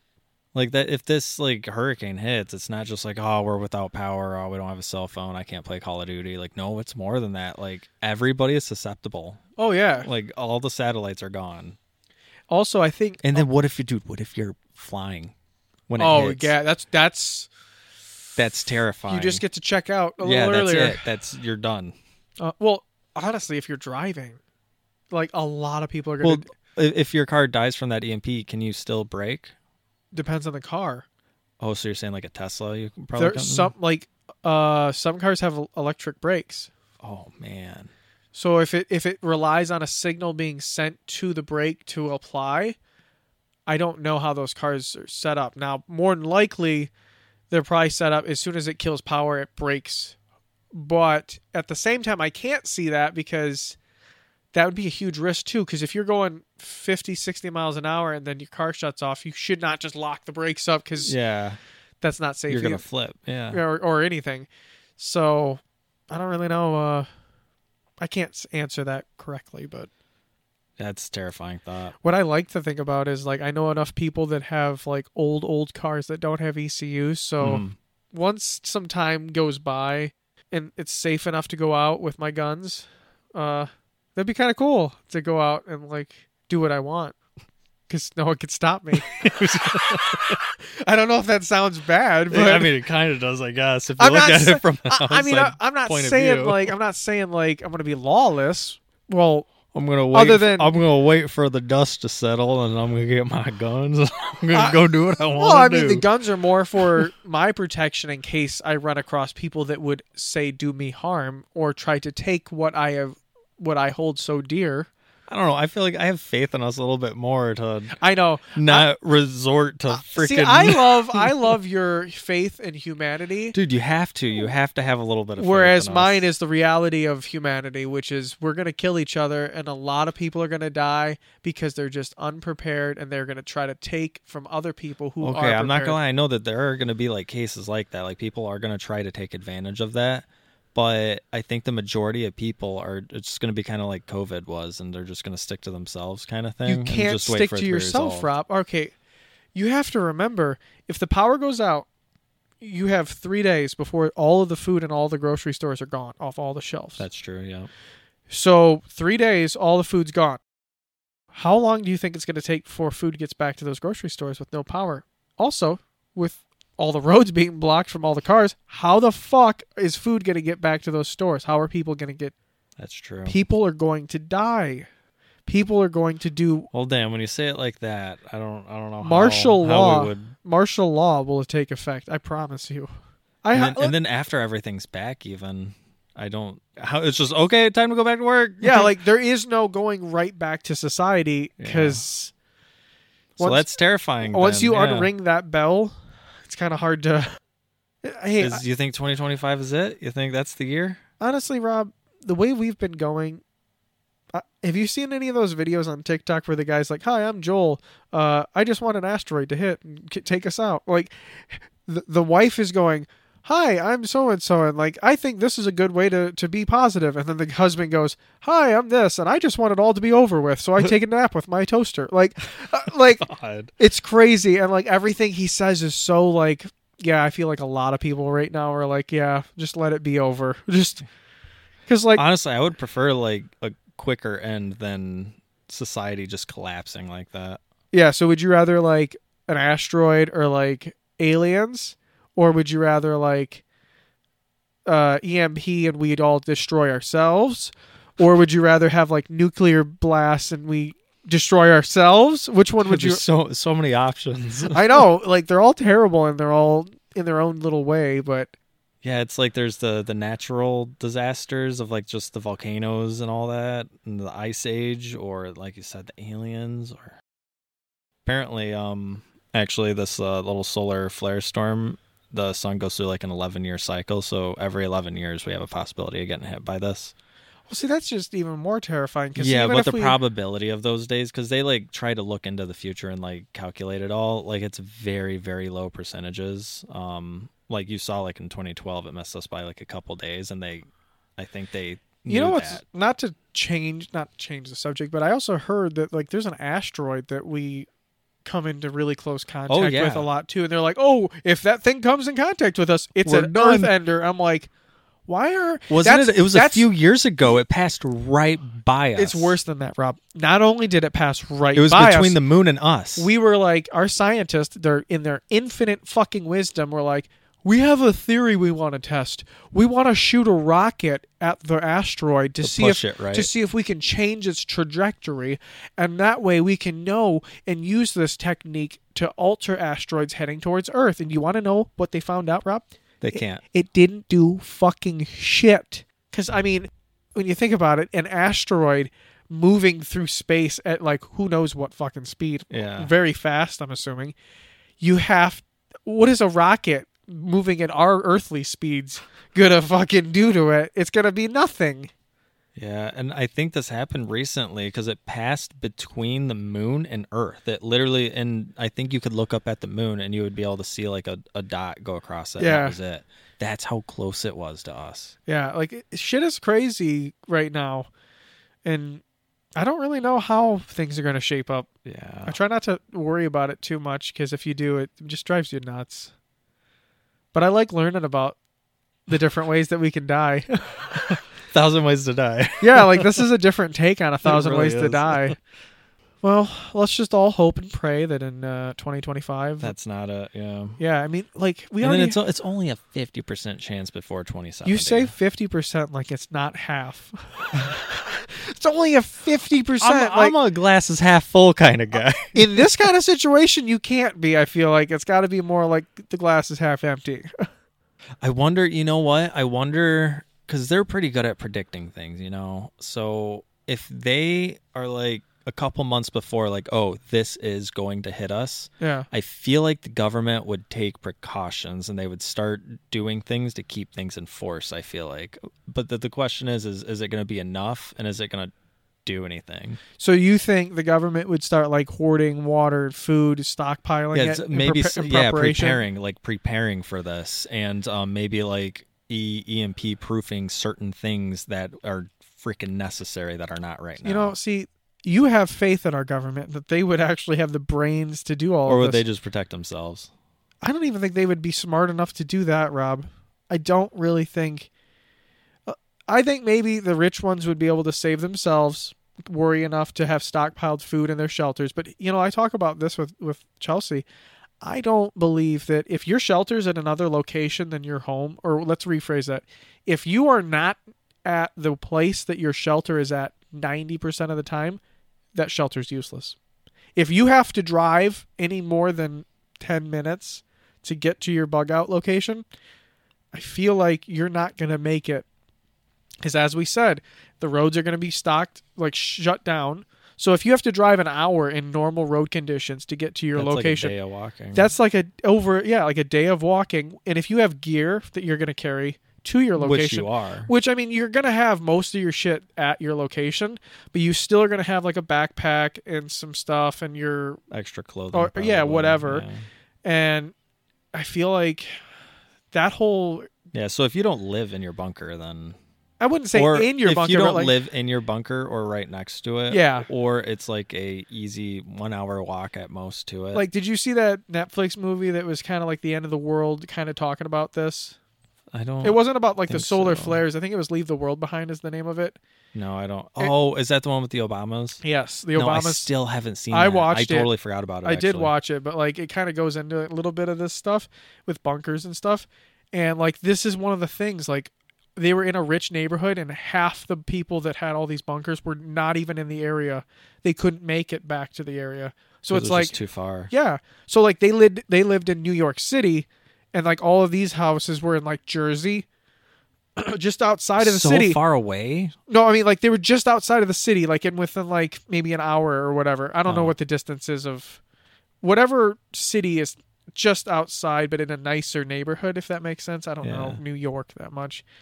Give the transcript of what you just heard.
Like that. If this like hurricane hits, it's not just like oh we're without power. Oh we don't have a cell phone. I can't play Call of Duty. Like no, it's more than that. Like everybody is susceptible. oh yeah. Like all the satellites are gone. Also, I think And then what if you, dude? What if you're flying? When it oh hits? yeah, that's that's that's terrifying. you just get to check out a yeah, little that's earlier. it. That's you're done. Uh, well, honestly, if you're driving, like a lot of people are gonna Well, i- if your car dies from that EMP, can you still brake? depends on the car. Oh, so you're saying like a Tesla? You can probably There's count- some like uh some cars have el- electric brakes. Oh man, So if it if it relies on a signal being sent to the brake to apply, I don't know how those cars are set up. Now, more than likely, they're probably set up as soon as it kills power, it breaks. But at the same time, I can't see that because that would be a huge risk too. Because if you're going 50, 60 miles an hour and then your car shuts off, you should not just lock the brakes up because yeah, that's not safe. you're gonna either flip. Yeah, or, or anything. So I don't really know. Uh, I can't s- answer that correctly, but that's a terrifying thought. what I like to think about is like I know enough people that have like old old cars that don't have ECUs. So Mm. once some time goes by and it's safe enough to go out with my guns, uh, That'd be kind of cool to go out and like do what I want because no one could stop me. I don't know if that sounds bad, but I mean, it kind of does, I guess, if you I'm look not at sa- it from an I, I mean, I, outside I'm not point of saying view. like I'm not saying like I'm gonna be lawless. Well, I'm gonna wait. Other than- I'm gonna wait for the dust to settle, and I'm gonna get my guns. and I'm gonna I- go do what I want well, I to mean, the do. guns are more for my protection in case I run across people that would say do me harm or try to take what I have, what I hold so dear. I don't know. I feel like I have faith in us a little bit more to I know. not resort to freaking. See, I love, I love your faith in humanity. Dude, you have to. You have to have a little bit of. faith Whereas in us. mine is the reality of humanity, which is we're going to kill each other and a lot of people are going to die because they're just unprepared and they're going to try to take from other people who are. Okay, I'm not prepared. gonna lie. I know that there are gonna be like cases like that. Like people are gonna try to take advantage of that, but I think the majority of people are it's just gonna be kind of like COVID was, and they're just gonna stick to themselves, kind of thing. You and can't just wait stick for it to be yourself, resolved. Rob. Okay, you have to remember if the power goes out, you have three days before all of the food and all the grocery stores are gone off all the shelves. That's true. Yeah. so three days, all the food's gone. How long do you think it's going to take before food gets back to those grocery stores with no power? Also, with all the roads being blocked from all the cars, how the fuck is food going to get back to those stores? How are people going to get? That's true. People are going to die. People are going to do Well, damn! When you say it like that, I don't, I don't know. how- Martial how, law. we would, martial law will take effect. I promise you. I and, then, and then after everything's back, even I don't. How it's just okay. Time to go back to work. yeah, like there is no going right back to society because so once- that's terrifying. once then, you yeah. unring that bell, it's kind of hard to. Hey, Is- you think 2025 is it? You think that's the year? honestly, Rob, the way we've been going. uh, Have you seen any of those videos on TikTok where the guy's like, "Hi, I'm Joel. Uh, I just want an asteroid to hit and k- take us out." Like, the the wife is going, "Hi, I'm so and so," and like, I think this is a good way to to be positive. And then the husband goes, "Hi, I'm this, and I just want it all to be over with, so I take a nap with my toaster." Like, uh, like God. it's crazy and like everything he says is so like yeah i feel like a lot of people right now are like yeah just let it be over just because like Honestly, I would prefer like a quicker end than society just collapsing like that. yeah so would you rather like an asteroid or like aliens or would you rather like uh emp and we'd all destroy ourselves or would you rather have like nuclear blasts and we destroy ourselves which one would you There's so so many options? i know like they're all terrible and they're all in their own little way but yeah, it's like there's the the natural disasters of like just the volcanoes and all that, and the ice age, or like you said, the aliens, or apparently, um, actually, this uh, little solar flare storm. The sun goes through like an 11 year cycle, so every 11 years we have a possibility of getting hit by this. Well, see, that's just even more terrifying. Cause yeah even but if the we, probability of those days because they like try to look into the future and like calculate it all like it's very very low percentages um like you saw like in 2012 it messed us by like a couple days and they i think they you knew know what's that. not to change, not to change the subject, but I also heard that like there's an asteroid that we come into really close contact Oh, yeah. with a lot too, and they're like, oh, if that thing comes in contact with us, it's We're an done. Earth ender. I'm like, why are wasn't that's- it it was a that's- few years ago it passed right by us It's worse than that, Rob. Not only did it pass right, it was by between us, the moon and us we were like our scientists they're in their infinite fucking wisdom were like we have a theory we want to test we want to shoot a rocket at the asteroid to, see if push it, right? to see if we can change its trajectory and that way we can know and use this technique to alter asteroids heading towards earth and you want to know what they found out rob they can't it didn't do fucking shit. Because, I mean, when you think about it, an asteroid moving through space at like who knows what fucking speed, Yeah. very fast, I'm assuming, you have. What is a rocket moving at our earthly speeds gonna fucking do to it? It's gonna be nothing. yeah and i think this happened recently because it passed between the moon and earth it literally and i think you could look up at the moon and you would be able to see like a, a dot go across it Yeah. that was it that's how close it was to us Yeah, like it- shit is crazy right now. And I don't really know how things are gonna shape up. yeah I try not to worry about it too much because if you do, it just drives you nuts. But I like learning about the different ways that we can die. Thousand Ways to Die. yeah, like this is a different take on a thousand really ways to is. die. Well, let's just all hope and pray that in uh, 2025. That's not a yeah. yeah, I mean, like we and then already it's o- it's only a fifty percent chance before twenty seven. you say 50 percent like it's not half. it's only a 50 percent. Like I'm, a glass is half full kind of guy. in this kind of situation, you can't be. I feel like it's got to be more like the glass is half empty. I wonder. You know what? I wonder because they're pretty good at predicting things. You know, so if they are like a couple months before, like, oh, this is going to hit us. yeah, I feel like the government would take precautions and they would start doing things to keep things in force. I feel like, but the, the question is, is is it going to be enough, and is it going to do anything? so you think the government would start like hoarding water, food, stockpiling yeah, it, it's- uh, in maybe prepa- s- in yeah, preparation? preparing like preparing for this, and um, maybe like e- EMP proofing certain things that are freaking necessary that are not right now. You know, see, you have faith in our government that they would actually have the brains to do all or of would this. they just protect themselves? I don't even think they would be smart enough to do that, Rob. I don't really think. Uh, I think maybe the rich ones would be able to save themselves, worry enough to have stockpiled food in their shelters. But you know, I talk about this with with Chelsea. I don't believe that if your shelter's at another location than your home, or let's rephrase that, if you are not at the place that your shelter is at 90% of the time, that shelter's useless. If you have to drive any more than 10 minutes to get to your bug out location, I feel like you're not going to make it. Because as we said, the roads are going to be stocked, like shut down. So if you have to drive an hour in normal road conditions to get to your That's location, like a day of walking. that's like a over yeah, like a day of walking. And if you have gear that you're gonna carry to your location. which you are. which, I mean, you're gonna have most of your shit at your location, but you still are gonna have like a backpack and some stuff and your Extra clothing. or- yeah, probably, whatever. Yeah. and I feel like that whole Yeah, so if you don't live in your bunker, then I wouldn't say or in your if bunker, you but, don't like, live in your bunker or right next to it, Yeah. or it's like a easy one hour walk at most to it. like did you see that Netflix movie that was kind of like the end of the world, kind of talking about this? I don't. It wasn't about like the think solar so. flares. I think it was "Leave the World Behind" is the name of it. no, I don't. Oh, is that the one with the Obamas? Yes, the no, I Obamas still haven't seen. I that. watched it. I totally forgot about it. I did actually. watch it, but like it kind of goes into a little bit of this stuff with bunkers and stuff. And like this is one of the things like they were in a rich neighborhood and half the people that had all these bunkers were not even in the area. They couldn't make it back to the area. So 'Cause it's it was like just too far. yeah. So like they lived they lived in New York City and like all of these houses were in like Jersey just outside of the so city. far away. No, I mean like they were just outside of the city, like in within like maybe an hour or whatever. I don't know Oh. what the distance is of whatever city is just outside, but in a nicer neighborhood, if that makes sense. I don't know Yeah. New York that much,